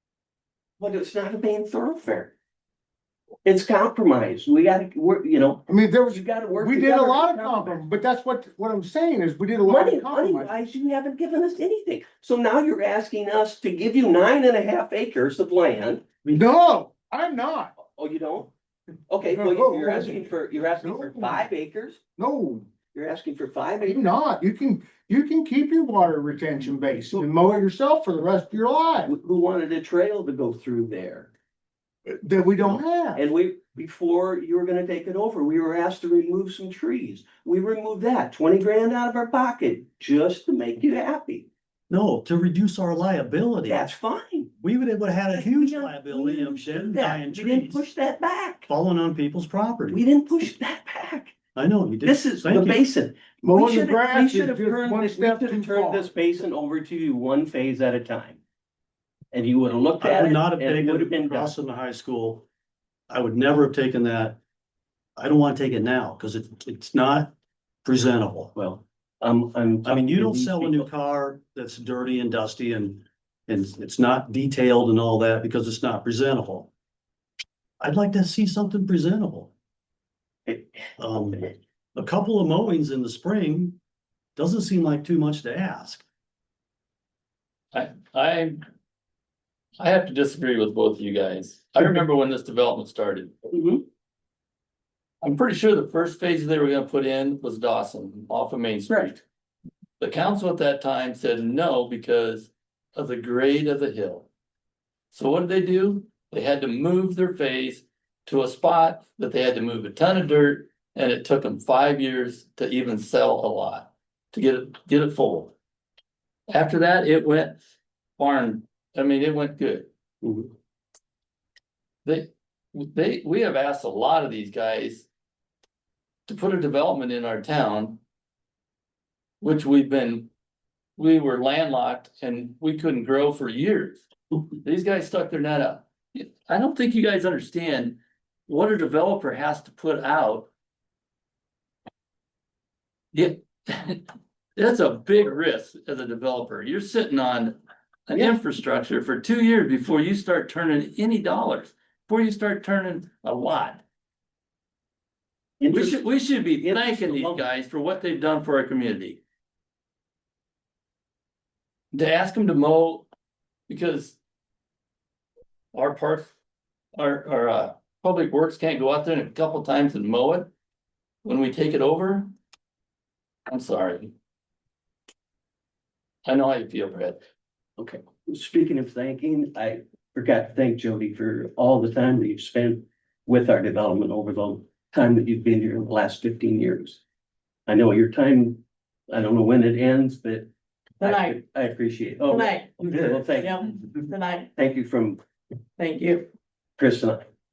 but it's not a main thoroughfare. It's compromise, we gotta, we're, you know, I mean, there was, you gotta work. we did a together lot of to compromise, but that's what, what I'm saying is we did a lot Money, of money compromise. wise, you haven't given us anything, so now you're asking us to give you nine and a half acres of land, No, I'm not. oh, you don't? Okay, well, No. you're asking for, you're asking for No. five acres, No, you're asking for five you're acres, not. You can, you can keep your water retention basin and mow it yourself for the rest of your life who who wanted a trail to go through there? that we don't have. And we, before you were gonna take it over, we were asked to remove some trees. We removed that, twenty grand out of our pocket, just to make you happy. No, to reduce our liability. That's fine. We would have had a We huge don't- liability we of didn't shedding do that. dying We didn't trees push that back. falling on people's property. We didn't push that back. I know you did. This is the Thank you. basin. We Mowing the should've- we grass is should've just turned one this- we step should've too turned far. This basin over to you one phase at a time. And you would have looked I at would it not have and it would have taken been done. Crossing the high school. I would never have taken that. I don't want to take it now because it, it's not presentable. Well, I'm, I'm. I mean, talking you to don't these sell a people. new car that's dirty and dusty and, and it's not detailed and all that because it's not presentable. I'd like to see something presentable. Um, a couple of mowings in the spring doesn't seem like too much to ask. I. I have to disagree with both of you guys. I remember when this development started. Mhm. I'm pretty sure the first phase they were gonna put in was Dawson off of Main Street. The council at that time said no because of the grade of the hill. So what did they do? They had to move their phase to a spot that they had to move a ton of dirt. And it took them five years to even sell a lot, to get it, get it full. After that, it went barn, I mean, it went good. Mhm. They, they, we have asked a lot of these guys. To put a development in our town. Which we've been, we were landlocked and we couldn't grow for years. These guys stuck their net up. I don't think you guys understand what a developer has to put out. Yeah, that's a big risk as a developer. You're sitting on an infrastructure for two years before you start turning any dollars, before you start turning a lot. We Interest- should, we should be Interest thanking these alone. guys for what they've done for our community. To ask them to mow, because our parks, our, our, uh, public works can't go out there a couple times and mow it when we take it over. I'm sorry. I know how you feel, Brad. Speaking of thanking, I forgot to thank Jody for all the time that you've spent with our development over the time that you've been here in the last fifteen years. I know your time, I don't know when it ends, but I, Tonight. I appreciate. it. Oh, Tonight. okay, Well, thank, Yep, tonight, thank you from thank you. Chris and I.